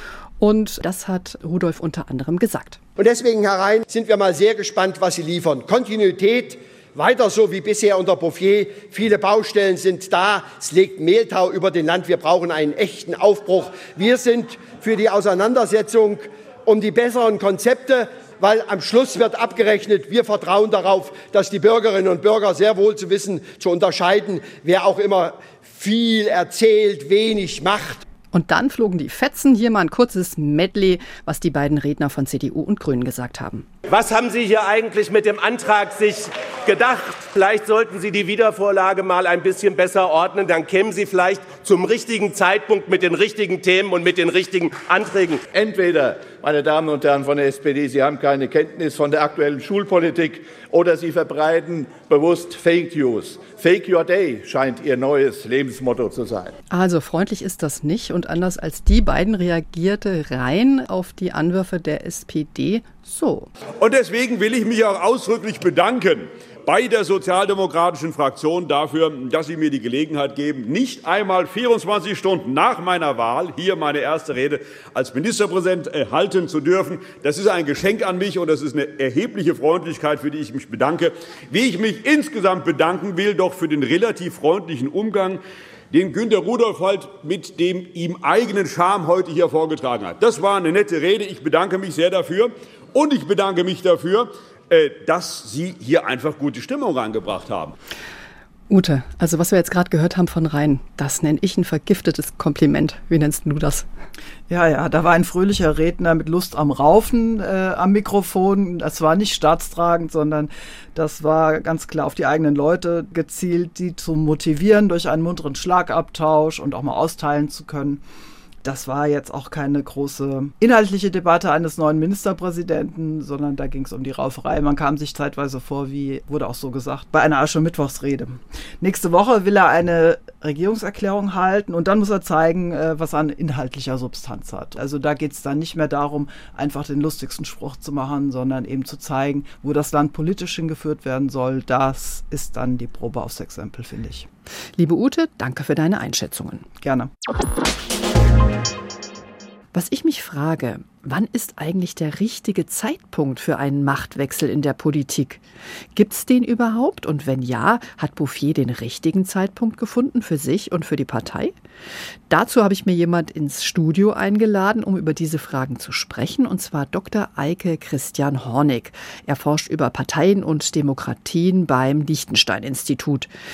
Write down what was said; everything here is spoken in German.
Und das hat Rudolph unter anderem gesagt. Und deswegen, Herr Rhein, sind wir mal sehr gespannt, was Sie liefern. Kontinuität, weiter so wie bisher unter Bouffier. Viele Baustellen sind da. Es legt Mehltau über den Land. Wir brauchen einen echten Aufbruch. Wir sind für die Auseinandersetzung um die besseren Konzepte, weil am Schluss wird abgerechnet. Wir vertrauen darauf, dass die Bürgerinnen und Bürger sehr wohl zu wissen, zu unterscheiden, wer auch immer viel erzählt, wenig macht. Und dann flogen die Fetzen. Hier mal ein kurzes Medley, was die beiden Redner von CDU und Grünen gesagt haben. Was haben Sie hier eigentlich mit dem Antrag sich gedacht? Vielleicht sollten Sie die Wiedervorlage mal ein bisschen besser ordnen. Dann kämen Sie vielleicht zum richtigen Zeitpunkt mit den richtigen Themen und mit den richtigen Anträgen. Entweder, meine Damen und Herren von der SPD, Sie haben keine Kenntnis von der aktuellen Schulpolitik oder Sie verbreiten bewusst Fake News. Fake Your Day scheint Ihr neues Lebensmotto zu sein. Also freundlich ist das nicht. Und anders als die beiden reagierte Rhein auf die Anwürfe der SPD so. Und deswegen will ich mich auch ausdrücklich bedanken bei der sozialdemokratischen Fraktion dafür, dass Sie mir die Gelegenheit geben, nicht einmal 24 Stunden nach meiner Wahl hier meine erste Rede als Ministerpräsident halten zu dürfen. Das ist ein Geschenk an mich und das ist eine erhebliche Freundlichkeit, für die ich mich bedanke. Wie ich mich insgesamt bedanken will, doch für den relativ freundlichen Umgang, den Günter Rudolph halt mit dem ihm eigenen Charme heute hier vorgetragen hat. Das war eine nette Rede. Ich bedanke mich sehr dafür. Und ich bedanke mich dafür, äh, dass Sie hier einfach gute Stimmung reingebracht haben. Ute, also was wir jetzt gerade gehört haben von Rhein, das nenne ich ein vergiftetes Kompliment. Wie nennst du das? Ja, ja, da war ein fröhlicher Redner mit Lust am Raufen äh, am Mikrofon. Das war nicht staatstragend, sondern das war ganz klar auf die eigenen Leute gezielt, die zu motivieren durch einen munteren Schlagabtausch und auch mal austeilen zu können. Das war jetzt auch keine große inhaltliche Debatte eines neuen Ministerpräsidenten, sondern da ging es um die Rauferei. Man kam sich zeitweise vor, wie wurde auch so gesagt, bei einer Aschermittwochsrede. Nächste Woche will er eine Regierungserklärung halten und dann muss er zeigen, äh, was er an inhaltlicher Substanz hat. Also da geht es dann nicht mehr darum, einfach den lustigsten Spruch zu machen, sondern eben zu zeigen, wo das Land politisch hingeführt werden soll. Das ist dann die Probe aufs Exempel, finde ich. Liebe Ute, danke für deine Einschätzungen. Gerne. Was ich mich frage, wann ist eigentlich der richtige Zeitpunkt für einen Machtwechsel in der Politik? Gibt es den überhaupt? Und wenn ja, hat Bouffier den richtigen Zeitpunkt gefunden für sich und für die Partei? Dazu habe ich mir jemand ins Studio eingeladen, um über diese Fragen zu sprechen, und zwar Dr. Eike Christian Hornig. Er forscht über Parteien und Demokratien beim Liechtenstein-Institut.